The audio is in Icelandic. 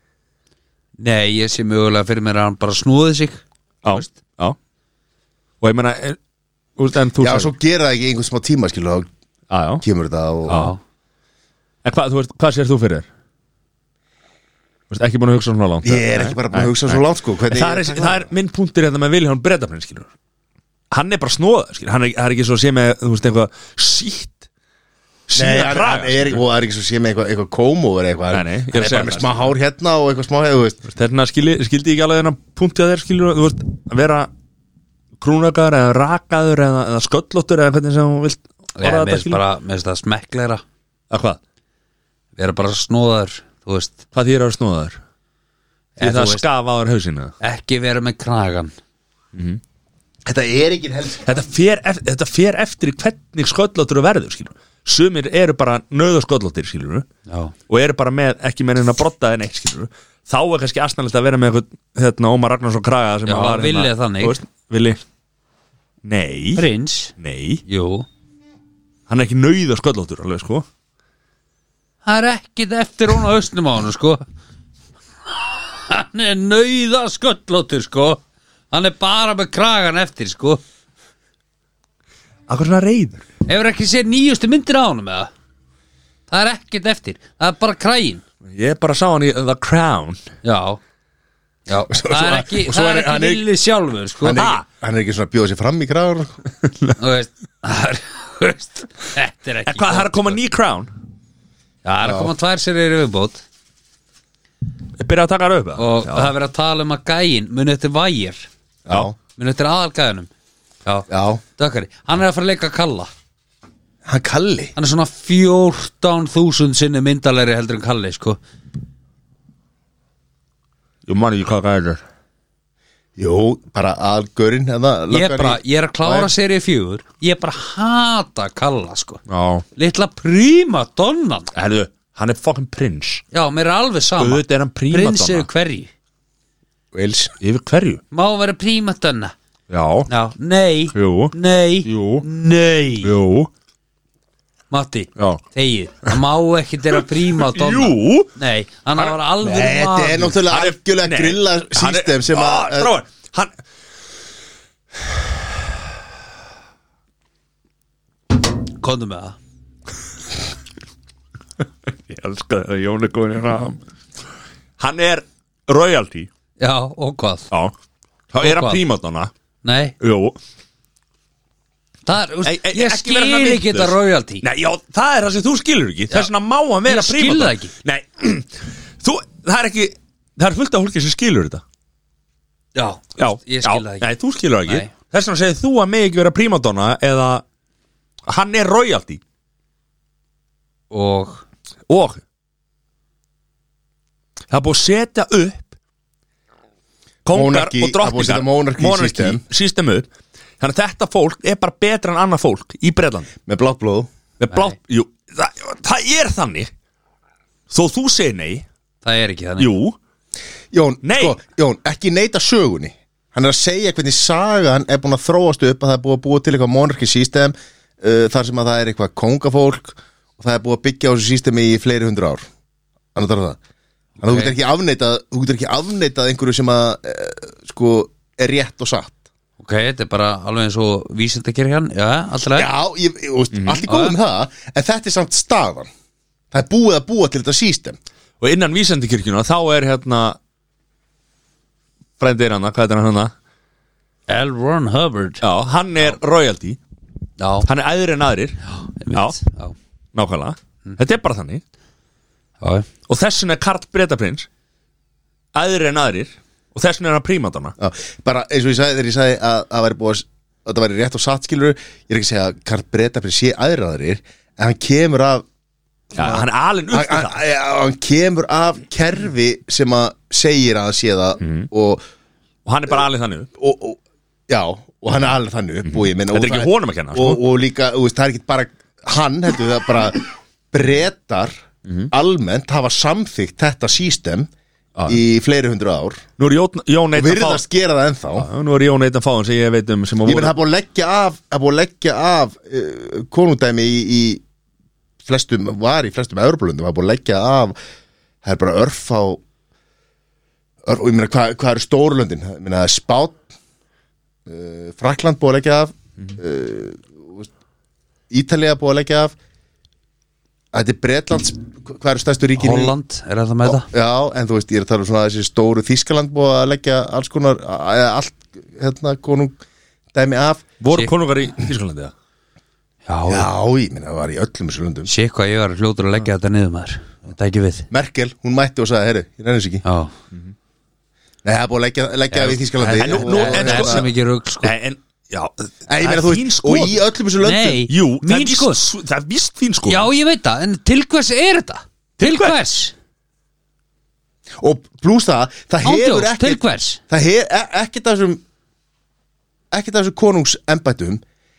Nei, ég sé mögulega fyrir mér að hann bara snúði sig Já, já Og ég meina er, úst, En þú já, sagði- svo gera það ekki einhvern smá tíma skilu þá já, já. kemur þetta og Já. En hvað, þú veist, hvað sér þú fyrir? Þú veist, ekki búin að hugsa svona langt ég er ekki bara búin að hugsa svo langt sko En hvernig það er, það er minn punktur hérna með Vilhjón Bretafnin skilur Hann er bara snóð skilur Hann er, það er ekki svo að sé með, þú veist, eitthvað Sýtt Nei, Sýra hann, hann kraga er, og það er ekki svo sé með eitthvað, eitthvað kómó eða eitthvað, Nei, nei, ég hann er að er segja bara með smá það, sko. hár hérna og eitthvað smá hefðu, veist Þarna skildi, Hérna skildi ég ekki alveg þennan punkt að þér skilur Þú veist, að vera krúnakaður eða rakaður eða, eða sköllóttur eða hvernig sem hún vilt Ég, orða mér þetta finnst skilur bara, mér finnst það smekkleira Að hvað? Við erum bara snóðar, þú veist Hvað þýr að snóða þér? Því Eða það þú veist... veist, skafa á þér hausina Ekki vera með kragan Þetta er ekki helst þetta fer, ef- þetta fer eftir í hvernig sköllóttur þú verður skilur Sumir eru bara nöðu sköllóttir skilur Já, Og eru bara með, ekki með neina brotta en eitt skilur Þá er kannski asnalegt að vera með eitthvað hérna Ómar Ragnarsson Kraga sem Já, að var Villi er þannig. þú veist, Villi Nei, prins nei Jú, Hann er ekki nöðu sköllóttur alveg sko það er ekkit eftir hún á austnum á hann, sko Hann er nauða sköllóttur, sko Hann er bara með kragan eftir, sko Akkur svona reyður Hefur ekki séð nýjustu myndir á hann með það Það er ekkit eftir, það er bara krægin Ég bara sá hann í The Crown Já Já, það er ekki, og svo það er- er hann ekki er- villið sjálfur, sko hann er, Ha? ekki, hann er ekki svona að bjóða sér fram í sko. gráður Þú veist, það er- þú veist, Þetta er En ekki Eh, hvað, það er að koma ný Crown? Já, það er að koma tvær serið viðbót Ég byrja að taka það upp eða? Og það er verið að tala um að gæin Muni eftir vægir Já, Muni eftir aðalgæðunum Já, já, dökkari Hann er að fara að leika að kalla hann kalli Hann er svona 14.000 sinni myndalegri heldur en kalli sko. Ég man ekki hvað það er Jú, bara algörinn eða ég, er löggan í- bara, ég er að klára Væ- serið fjögur Ég er bara að hata kalla sko. Já Litla príma donnan Herðu, hann er fucking prins Já, mér er alveg sama Auðvitað er hann prímadonna. Prins yfir hverju Wales Yfir hverju? Má vera príma donna Já Já, nei, Jú. nei, Jú. nei Jú Matti, Já. þegið Það má ekki þeirra príma donna Jú Nei, hann var alveg Nei, þetta er náttúrulega algjörlega grilla system sem að eh, Stráin, hann Kondu með það Ég elska það, Jón er góðin hérna Hann er royalty Já, og hvað? Já Þá er hann hvað? prímadonna Nei, Jú það er, úst, Ei, ei, ég ekki skil vera svona ekki vitlaus. þetta royalty Nei, já, það er það sem þú skilur ekki Þess vegna má hann vera Ég skil það prímadonna. Nei, þú, það er ekki Það er fullt af hólki sem skilur þetta Já, Já, ég skil það já, ekki Nei, þú skilur það ekki Nei. Þess vegna segir þú að mig ekki vera prímadonna eða hann er royalty Og, og það er búið að setja upp kongar Monarchy- það er og búið að setja drottningar monarchy system. system upp þannig að þetta fólk er bara betra en annað fólk í Breitland með blátt blóð með blátt, jú, það, það er þannig þó þú segir nei það er ekki þannig jú, Jón, Nei. sko, Jón, ekki neita sögunni Hann er að segja hvernig sagan er búin að þróast upp að það er búið að búa til eitthvað monarchy system uh, þar sem að það er eitthvað kongafólk og það er búið að byggja á þessu sístemi í fleiri hundru ár Þannig þarf það Þannig að þú Ok. getur ekki afneitað þú getur ekki afneitað einhverju sem að e, sko er rétt og satt Ok, þetta er bara alveg eins og vísindakirkjan Já, alltaf Já, ég, ég, þú veist, allt í góðum það en þetta er samt staðan Það er búið að búa til þetta sístem Og innan vísendikirkjuna þá er hérna Frændir hana, hvað er hann hana? L. Ron Hubbard Já, hann er royalty Já, Hann er æðri en aðrir Já, já, nákvæmlega Þetta er bara þannig já. Og þessin er Karl Bretaprins Æðri en aðrir Og þessin er hann prímadonna Já, bara eins og ég sagði þegar ég sagði að það væri búið að að það væri rétt og satt skilur ég er ekki að segja að Karl Bretaprins sé aðraðarir en hann kemur af Já, hann er alinn upp hann, í hann, það já, hann kemur af kerfi sem að segir að hann sé það Mhm. og, Og hann er bara alinn þannig upp og, og já, og hann er alveg þannig upp og ég menna Mhm. Þetta er ekki honum að kenna, sko. og, og líka, þú veist, það er ekki bara hann, heldur það bara bretar Mhm. almennt hafa samþygt þetta sístem í fleiri hundru ár Nú er Jón, Jón og eitt að virðast gera það ennþá Ah. fá Nú er Jón eitt að fá sem ég veit um sem að Ég menn voru það er búið að leggja af, það er búið að leggja af uh, konundæmi í, í flestum, var í flestum Evropalundum, það er búið að leggja af það er bara örf á örf, og ég meina hvað hva eru stórlöndin ég meina það er Spán uh, Frakland búið að leggja af uh, Ítalía búið að leggja af Þetta er Bretlands hvað eru stærstu ríkin í- Holland, er það með það? Já, en þú veist, ég er að tala um svona þessi stóru Þískaland búið að leggja alls konar eða allt, hérna, konung dæmi af Voru konungar í Ískalandi það? Já, Já, ég minna, það var í öllum þessu löndum sé hvað ég var fljótur að leggja þetta niður maður Þetta ekki við Merkel, hún mætti og sagði, herru, ég reynis ekki Já, Nei, það er búið að leggja, leggja við í Þískalandi en nú- nú- en það sko- er sem ekki rugg sko Nei, en, já Nei, ég það meina, er þú þín veist, skoðun. og í öllum þessu löndum Nei, Jú, það er mín víst- sko Það er víst þín sko Já, ég veit það, en til hvers er þetta? Til hvers? Og pluss það, það hefur Ándjós, til ekkert hvers? Það hefur ekkert af þessum ekkert af þessum konungsembættum